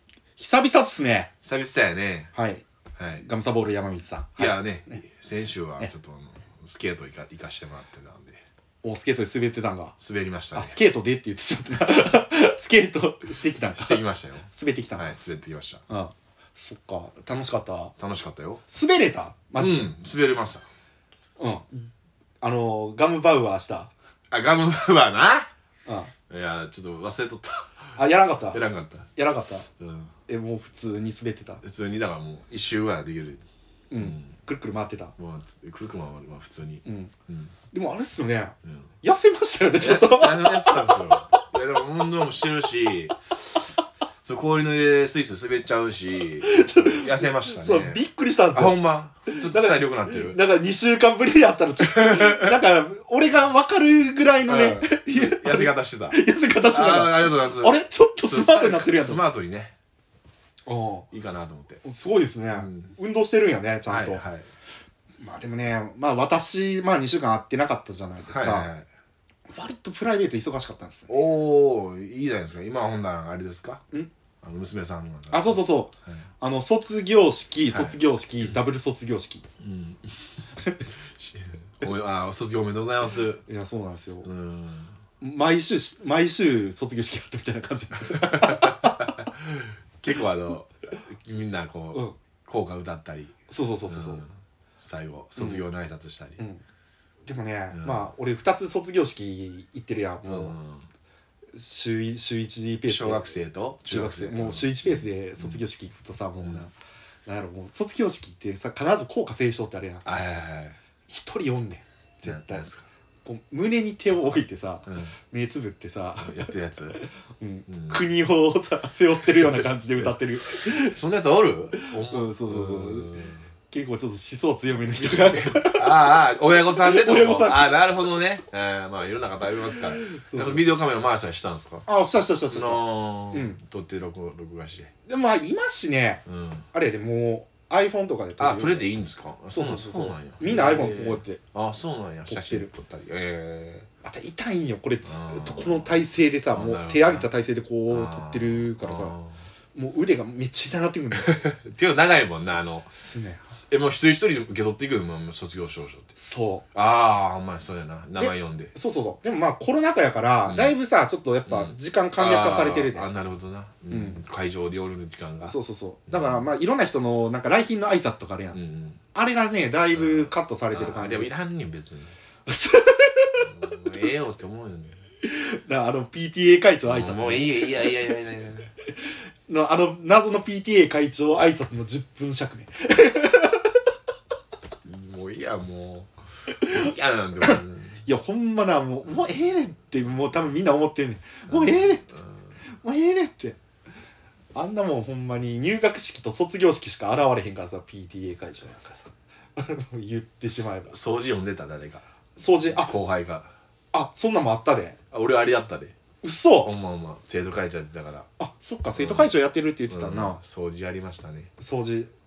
久々っすね。久々やね。はい。はい。ガムサボール山道さん。いはい、やね、 先週はちょっとあのスケート行か行かしてもらってたんで、お、スケートで滑ってたんが。滑りましたあ、ね。スケートでって言ってしまった な。スケートしてきたんかしてき ましたよ。滑ってきたんはかい、滑ってきました。うん。そっか、楽しかった。楽しかったよ。滑れたうマジで。ん、滑れました。うん。あのー、ガムバウアーした。あ、ガムはうん。な。いや、ちょっと忘れとった。あ、やらんかったえらんかった。やらんかった。うん。え、もう普通に滑ってた。普通にだからもう一周ぐらいできる。うん。くるくる回ってた。もう、くるくるまあ普通に。うん。うん。でもあれっすよね。うん。痩せましたよね、ちょっと。あのやつなんですよ。いやでも運動もしてるし、そう氷の上スイスイ滑っちゃ うし、痩せました ね。そう、びっくりしたんですあよほ。んまちょっと体力なってるなんか2週間ぶりやった らちょっと、なんか俺が分かるぐらいのね、うん痩せ方してた痩せ方しながあーら、ありがとうございますあれちょっとスマートになってるやんスと。マートにねういいかなと思ってんすごいですね、ん運動してるんやね、ちゃはんいと。はいはいまあでもね、まあ私、まあ2週間会ってなかったじゃないですか。はいはい割とプライベート忙しかったんです。おおいいじゃないですか今はほんならあれですかんあの娘さんのあ、そうそうそう。はいあの、卒業式、はい卒業式、ダブル卒業式。うんおめあー卒業おめでとうございますいや、そうなんですよう。ん毎週し、毎週卒業式やったみたいな感じ。結構あのみんなこう、うん効果歌ったりそうそうそうそうそう。ん最後卒業の挨拶したりうんでもね、うんまあ俺2つ卒業式行ってるやんうもう、ん週い週1ペースで小学生と中学生もう週1ペースで卒業式行くとさ、もうななんやろもう卒業式ってさ必ず校歌斉唱ってあるやんはいはいはい一人おんねん絶な対なんすかこう胸に手を置いてさ、うん目つぶってさ、やってるやつうんうん国をさ背負ってるような感じで歌って るそんなやつおるうんそうそうそうん結構ちょっと思想強めの人 がああああ親御さんでってこと親御さんああなるほどねああまあいろんな方ありますからそうあとビデオカメラ回したりしたんですかあしたしたしたしそたしたのうん撮って録録画してでもまあ今しねうんあれやでもう iPhone とかで撮ある撮れていいんですかあそうそうそうそうなんやみんな iPhone こうやってへえあそうなん撮やってる写真撮ったりえまた痛いんよこれずあっーとこの体勢でさあーもうなるほど手上げた体勢でこえう取ってるからさもう腕がめっちゃ痛なってくるんだ よ手が長いもんなあのすねえもう一人一人受け取っていくよもう卒業証書ってそああお前そうやな名前読んでうそうそうそうでもまあコロナ禍やから、うんだいぶさちょっとやっぱうん時間簡略化されてるで、あーあなるほどな、うんうん会場で夜の時間がそうそうそうだからまあいろんな人のなんか来賓の挨拶とかあるやん、うんうんあれがねだいぶカットされてるあー感じ、でもいだからんね ん別にうんもうええよって思うよねらあの PTA 会長挨もう拶いいよいやいやいやいやいやのあの謎の PTA 会長挨拶の10分尺ねもういいやもういいやなんでもう、いやほんまなもうもうええねんってもう多分みんな思ってんねんもうええねんもうええねんってあんなもんほんまに入学式と卒業式しか現れへんからさ PTA 会場なんかさ 言ってしまえば掃除読んでた誰か掃除あ後輩があそんなんもあったであ俺あれやったでほ嘘んまほんま生徒会長やってたからあそっか生徒会長やってるって言ってたな、うん掃除やりましたね掃除